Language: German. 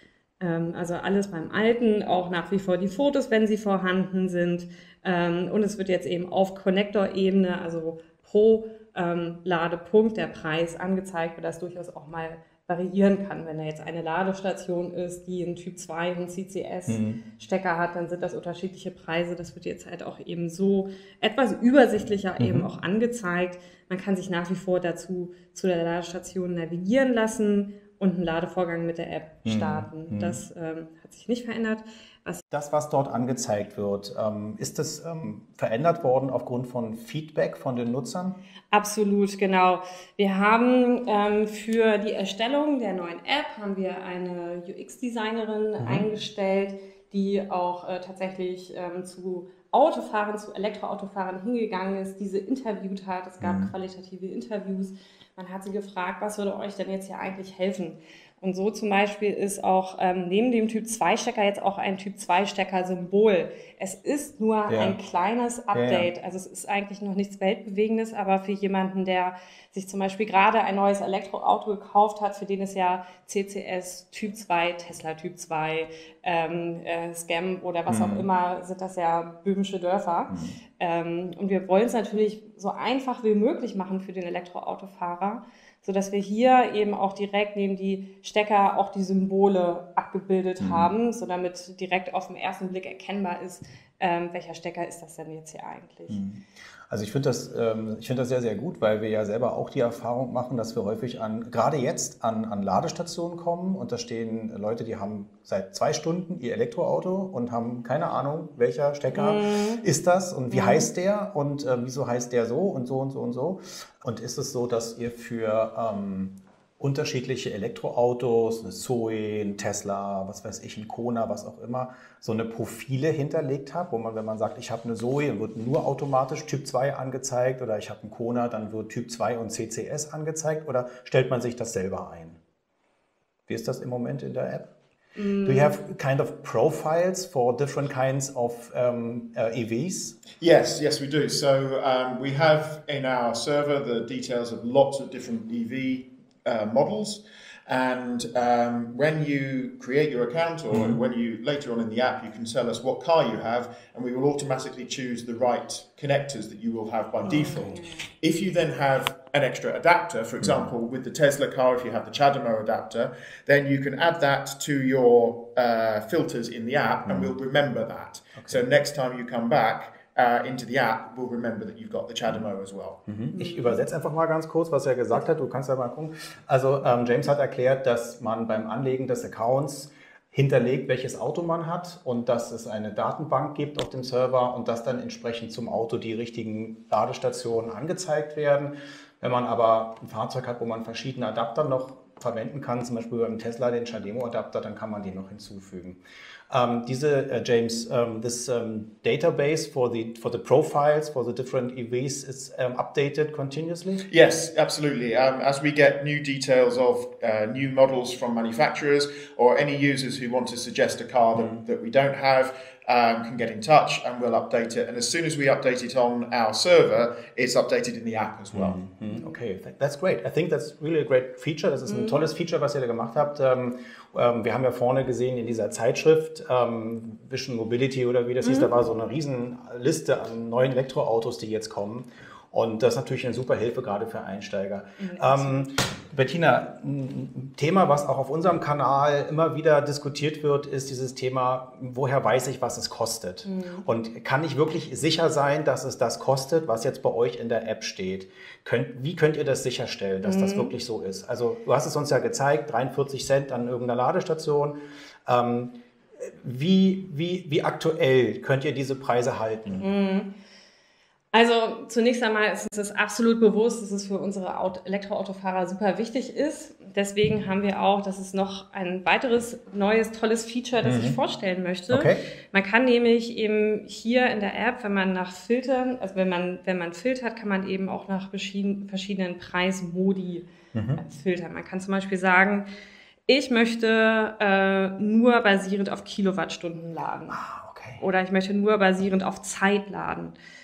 Ähm, also alles beim Alten, auch nach wie vor die Fotos, wenn sie vorhanden sind. Ähm, und es wird jetzt eben auf Connector-Ebene, also pro ähm, Ladepunkt, der Preis angezeigt, wird das durchaus auch mal variieren kann. Wenn er jetzt eine Ladestation ist, die einen Typ 2 und CCS-Stecker mhm. hat, dann sind das unterschiedliche Preise. Das wird jetzt halt auch eben so etwas übersichtlicher mhm. eben auch angezeigt. Man kann sich nach wie vor dazu zu der Ladestation navigieren lassen und einen Ladevorgang mit der App mhm. starten. Mhm. Das ähm, hat sich nicht verändert. Was das, was dort angezeigt wird, ähm, ist das ähm, verändert worden aufgrund von Feedback von den Nutzern? Absolut, genau. Wir haben ähm, für die Erstellung der neuen App haben wir eine UX-Designerin mhm. eingestellt, die auch äh, tatsächlich zu Autofahrern, zu Elektroautofahrern hingegangen ist, diese interviewt hat. Es gab mhm. qualitative Interviews. Man hat sie gefragt, was würde euch denn jetzt hier eigentlich helfen? Und so zum Beispiel ist auch ähm, neben dem Typ 2 Stecker jetzt auch ein Typ 2 Stecker Symbol. Es ist nur ja. ein kleines Update. Ja, ja. Also es ist eigentlich noch nichts Weltbewegendes, aber für jemanden, der sich zum Beispiel gerade ein neues Elektroauto gekauft hat, für den es ja CCS Typ 2, Tesla Typ 2, ähm, äh, Scam oder was mhm. auch immer, sind das ja böhmische Dörfer. Mhm. Ähm, und wir wollen es natürlich so einfach wie möglich machen für den Elektroautofahrer so dass wir hier eben auch direkt neben die Stecker auch die Symbole abgebildet mhm. haben, so damit direkt auf den ersten Blick erkennbar ist, ähm, welcher Stecker ist das denn jetzt hier eigentlich. Mhm. Also ich finde das, ähm, ich das sehr, sehr gut, weil wir ja selber auch die Erfahrung machen, dass wir häufig an, gerade jetzt an, an Ladestationen kommen und da stehen Leute, die haben seit zwei Stunden ihr Elektroauto und haben keine Ahnung, welcher Stecker mhm. ist das und wie mhm. heißt der und äh, wieso heißt der so und so und so und so. Und ist es so, dass ihr für ähm, unterschiedliche Elektroautos, eine Zoe, ein Tesla, was weiß ich, ein Kona, was auch immer, so eine Profile hinterlegt habe, wo man, wenn man sagt, ich habe eine Zoe, dann wird nur automatisch Typ 2 angezeigt oder ich habe einen Kona, dann wird Typ 2 und CCS angezeigt oder stellt man sich das selber ein? Wie ist das im Moment in der App? Do you have kind of profiles for different kinds of um, uh, EVs? Yes, yes, we do. So um, we have in our server the details of lots of different EV uh, models. And um, when you create your account or mm-hmm. when you later on in the app, you can tell us what car you have, and we will automatically choose the right connectors that you will have by oh, default. Okay. If you then have an extra adapter, for mm-hmm. example, mm-hmm. with the Tesla car, if you have the CHAdeMO adapter, then you can add that to your uh, filters in the app, mm-hmm. and we'll remember that. Okay. So next time you come back, uh, into the app will remember that you've got the CHAdeMO as well. Mhm. Ich übersetze einfach mal ganz kurz, was er gesagt hat. Du kannst ja mal gucken. Also ähm, James hat erklärt, dass man beim Anlegen des Accounts hinterlegt, welches Auto man hat und dass es eine Datenbank gibt auf dem Server und dass dann entsprechend zum Auto die richtigen Ladestationen angezeigt werden. Wenn man aber ein Fahrzeug hat, wo man verschiedene Adapter noch verwenden kann, zum Beispiel beim Tesla den CHAdeMO-Adapter, dann kann man den noch hinzufügen. Um, diese, uh, James, um, this um, database for the for the profiles for the different EVs is updated continuously. Yes, absolutely. as we get new details of uh, new models from manufacturers or any users who want to suggest a car that, mm. that we don't have, um, can get in touch and we'll update it. And as soon as we update it on our server, it's updated in the app as well. Mm-hmm. Okay, that's great. I think that's really a great feature. Das ist ein mm. tolles Feature, was ihr da gemacht habt. Ähm, ähm, wir haben ja vorne gesehen in dieser Zeitschrift ähm, Vision Mobility oder wie das mm. hieß, da war so eine riesen Liste an neuen Elektroautos, die jetzt kommen. Und das ist natürlich eine super Hilfe, gerade für Einsteiger. Ähm, Bettina, ein Thema, was auch auf unserem Kanal immer wieder diskutiert wird, ist dieses Thema, woher weiß ich, was es kostet? Mhm. Und kann ich wirklich sicher sein, dass es das kostet, was jetzt bei euch in der App steht? Könnt, wie könnt ihr das sicherstellen, dass mhm. das wirklich so ist? Also du hast es uns ja gezeigt, 43 Cent an irgendeiner Ladestation. Ähm, Wie, wie, wie aktuell könnt ihr diese Preise halten? Mhm. Also zunächst einmal ist es absolut bewusst, dass es für unsere Elektroautofahrer super wichtig ist. Deswegen haben wir auch, das ist noch ein weiteres neues, tolles Feature, das mhm. ich vorstellen möchte. Okay. Man kann nämlich eben hier in der App, wenn man nach Filtern, also wenn man, wenn man filtert, kann man eben auch nach verschiedenen Preismodi mhm. filtern. Man kann zum Beispiel sagen, ich möchte äh, nur basierend auf Kilowattstunden laden. Ah, okay. Oder ich möchte nur basierend auf Zeit laden